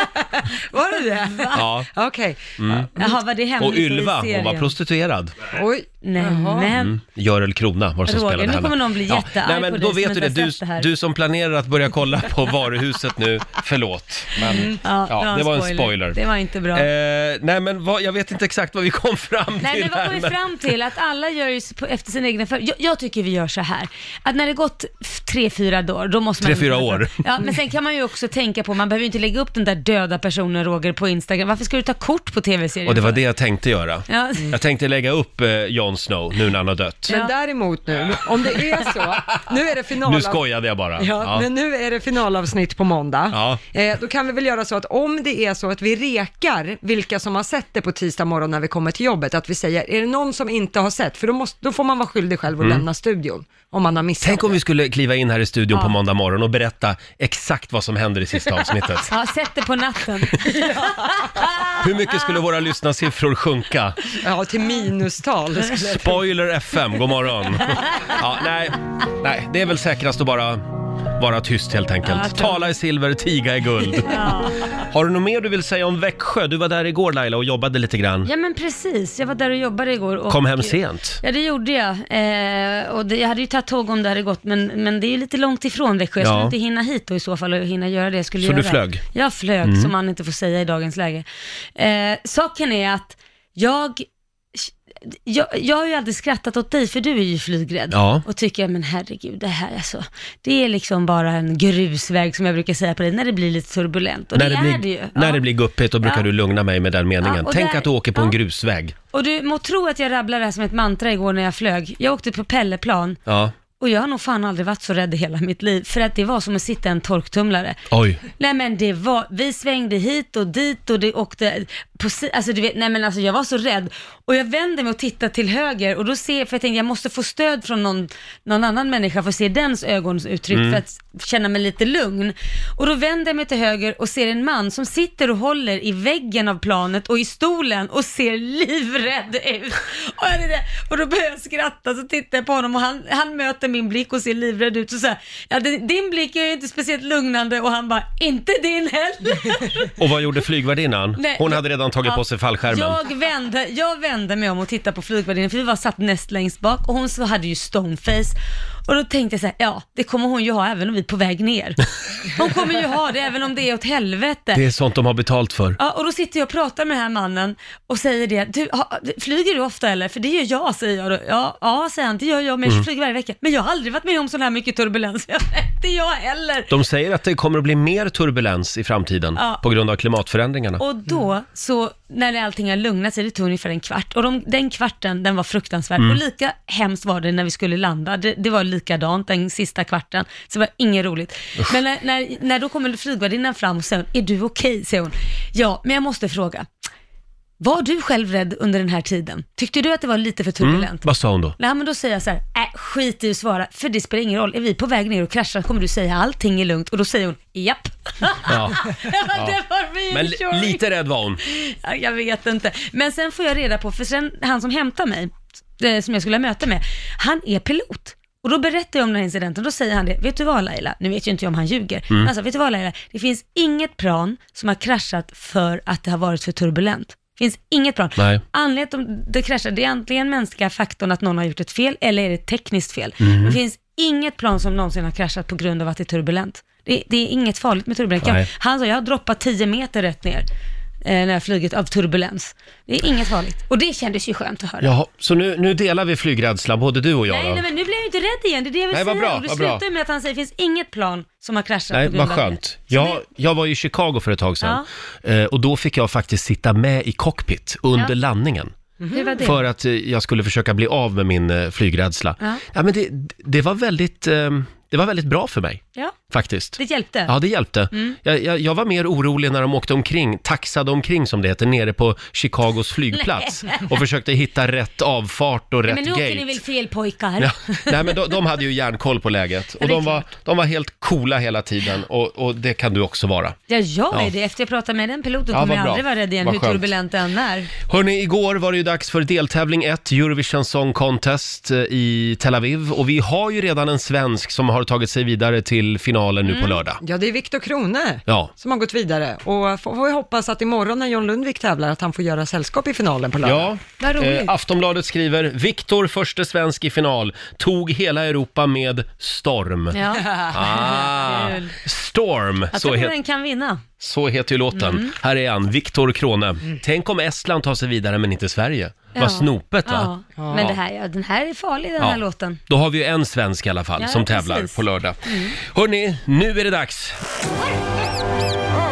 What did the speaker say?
Var det det? Ja. Okej. Jaha, var det hemligt Mm. Och Ylva, i serien? hon var prostituerad. Oj. Nämen. Mm. Görel Krona var det som Roger, spelade nu henne. kommer någon bli jättearg Nej, men på då dig vet som du det. inte har Du, sett det här. du som planerar att börja kolla på varuhuset nu, förlåt. Men, Mm. Ja, Mm. ja, det var en spoiler. Det var inte bra. Eh, nej, men vad, jag vet inte exakt vad vi kom fram Nej, till men vad kom vi men- fram till? Att alla gör ju på- efter sina egna för... jag, jag tycker vi gör så här, att när det gått f- tre, fyra dagar, då måste man... Tre, fyra år. Ja, men sen kan man ju också tänka på, man behöver ju inte lägga upp den där döda personen, Roger, på Instagram. Varför ska du ta kort på tv-serien? Och det var det jag tänkte göra. Ja. Jag tänkte lägga upp eh, Jon Snow nu när han har dött. Men Ja. däremot nu, om det är så, nu är det finalavsnitt. Nu skojade jag bara. Ja, Ja. men nu är det finalavsnitt på måndag. Ja. Eh, då kan vi väl göra så att om det är så att vi rekar vilka som har sett det på tisdag morgon när vi kommer till jobbet, att vi säger, är det någon som inte har sett? För då, måste, då får man vara skyldig själv och lämna studion, om man har missat Mm. Tänk om det. vi skulle kliva in här i studion på måndag morgon och berätta exakt vad som händer i sista avsnittet. Ja, sätt det på natten. Hur mycket skulle våra lyssnarsiffror sjunka? Ja, till minustal. skulle jag- Spoiler FM, god morgon. Ja, nej, nej, det är väl säkrast att bara vara tyst helt enkelt. Ja, jag tror- Tala i silver, tiga i guld. Har du något mer du vill säga om Växjö? Du var där igår Laila och jobbade lite grann. Ja, men precis. Jag var där och jobbade igår. Och Kom hem sent. Ja, det gjorde jag. Eh, och det, jag hade ju tagit tåg om det hade gått, men, men det är ju lite långt ifrån Växjö. Jag skulle Ja. inte hinna hit då i så fall och hinna göra det jag skulle Så du göra. flög? Mm. Jag flög, som man inte får säga i dagens läge. Eh, saken är att jag, jag, jag har ju aldrig skrattat åt dig, för du är ju flygrädd. Ja. Och tycker, men herregud, det här alltså, det är liksom bara en grusväg som jag brukar säga på dig, när det blir lite turbulent. Och När det, det, är det ju. blir, när Ja. det blir guppigt då brukar Ja. du lugna mig med den meningen. Ja, och Tänk där- att du åker på en ja. grusväg. Och du må tro att jag rabblade det här som ett mantra igår när jag flög. Jag åkte på Pelleplan Ja. och jag har nog fan aldrig varit så rädd i hela mitt liv, för att det var som att sitta i en torktumlare. Oj. Nej men det var, vi svängde hit och dit och det åkte på si- alltså du vet, nej men alltså jag var så rädd. Och jag vände mig och tittade till höger och då ser, för jag tänkte jag måste få stöd från någon, någon annan människa för att se dens ögonuttryck för att s- känna mig lite lugn. Och då vänder jag mig till höger och ser en man som sitter och håller i väggen av planet och i stolen och ser livrädd ut. Och, jag, är där- och då börjar jag skratta så tittar jag på honom och han, han möter min blick och ser livrädd ut. Så säger ja din, din blick är ju inte speciellt lugnande och han bara, inte din heller. Och vad gjorde flygvärdinnan? Nej, Hon jag- hade redan tagit ja, på sig fallskärmen. Jag vände, jag vände mig om och tittade på flygvärdinnan för vi var satt näst längst bak och hon så hade ju stoneface. Och då tänkte jag så här, ja det kommer hon ju ha även om vi är på väg ner. Hon kommer ju ha det även om det är åt helvete. Det är sånt de har betalt för. Ja, och då sitter jag och pratar med den här mannen och säger det, du, ha, flyger du ofta eller? För det gör jag, säger jag då. Ja, ja säger han, det gör jag, men Mm. jag flyger varje vecka. Men jag har aldrig varit med om sån här mycket turbulens, Jag vet, inte jag heller. De säger att det kommer att bli mer turbulens i framtiden Ja. på grund av klimatförändringarna. Och då, så när allting har lugnat sig, det tog ungefär en kvart. Och de, den kvarten, den var fruktansvärd. Och lika hemskt var det när vi skulle landa. Det, det var likadant den sista kvarten. Så det var inget roligt. Men när, när, när då kommer flygvärdinnan fram och säger, är du okej? säger hon. Ja, men jag måste fråga. Var du själv rädd under den här tiden? Tyckte du att det var lite för turbulent? Mm, Vad sa hon då? Nej men då säger jag så här, äh, skit i att svara, för det spelar ingen roll. Är vi på väg ner och kraschar kommer du säga allting är lugnt. Och då säger hon, japp. Ja. Jag bara, Det var Men li- reassuring." lite rädd var hon. Ja, Jag vet inte. Men sen får jag reda på, för sen han som hämtar mig, eh, som jag skulle ha möte med, han är pilot. Och då berättar jag om den här incidenten, då säger han det, vet du vad Laila, nu vet ju inte jag om han ljuger, men alltså vet du vad Laila, det finns inget plan som har kraschat för att det har varit för turbulent. Det finns inget plan. Nej. Anledningen till att det kraschar, det är antingen mänskliga faktorn att någon har gjort ett fel, eller är det ett tekniskt fel. Mm. Det finns inget plan som någonsin har kraschat på grund av att det är turbulent. Det, det är inget farligt med turbulent. Jag- Nej. Han sa, jag har droppat 10 meter rätt ner eh, när jag flugit av turbulens. Det är inget farligt. Och det kändes ju skönt att höra. Jaha, så nu, nu delar vi flygrädsla, både du och jag Nej, då? nej, men nu blir jag ju inte rädd igen. Det är det jag vill Nej, vad säga. bra, och det vad bra. slutar ju med att han säger, det finns inget plan som har kraschat Nej, på grund vad av det. skönt. Så Jag, det- jag var i Chicago för ett tag sedan Eh, och då fick jag faktiskt sitta med i cockpit under Ja. Mhm. landningen. Hur var det? För att eh, jag skulle försöka bli av med min eh, flygrädsla. Ja. Ja. men det, det, var väldigt, eh, det var väldigt bra för mig, Ja, faktiskt. det Mm. hjälpte. Ja, det hjälpte. Jag, jag, jag var mer orolig när de åkte omkring, taxade omkring som det heter, nere på Chicagos flygplats och försökte hitta rätt avfart och rätt men nu gate. åker ni väl fel pojkar? Ja, nej men de, de hade ju järnkoll på läget och det är de var, de var helt coola hela tiden och, och det kan du också vara. Ja, jag är Ja. det. Efter jag pratade med den piloten Ja, kommer vad jag bra. aldrig vara rädd igen, Vad hur skönt. turbulent den är. Hörni, igår var det ju dags för deltävling 1, Eurovision Song Contest eh, i Tel Aviv. Och vi har ju redan en svensk som har tagit sig vidare till finalen nu på Mm. lördag. Mm. Ja, det är Viktor Krone Ja. som har gått vidare och får får vi hoppas att imorgon när John Lundvik tävlar att han får göra sällskap i finalen på lördag. Ja, eh, Vad roligt. Aftonbladet skriver “Viktor, förste svensk i final, tog hela Europa med storm”. Ja. Ah, Kul. storm, Jag så, tror het, den Mm. kan vinna. så heter ju låten. Här är han, Viktor Krone. Tänk om Estland tar sig vidare men inte Sverige. Mm. Ja. Vad snopet va? Ja. Men det här, ja, den här är farlig den Ja. här låten. Då har vi ju en svensk i alla fall Ja, som tävlar precis. Mm. på lördag. Hörni, nu är det dags.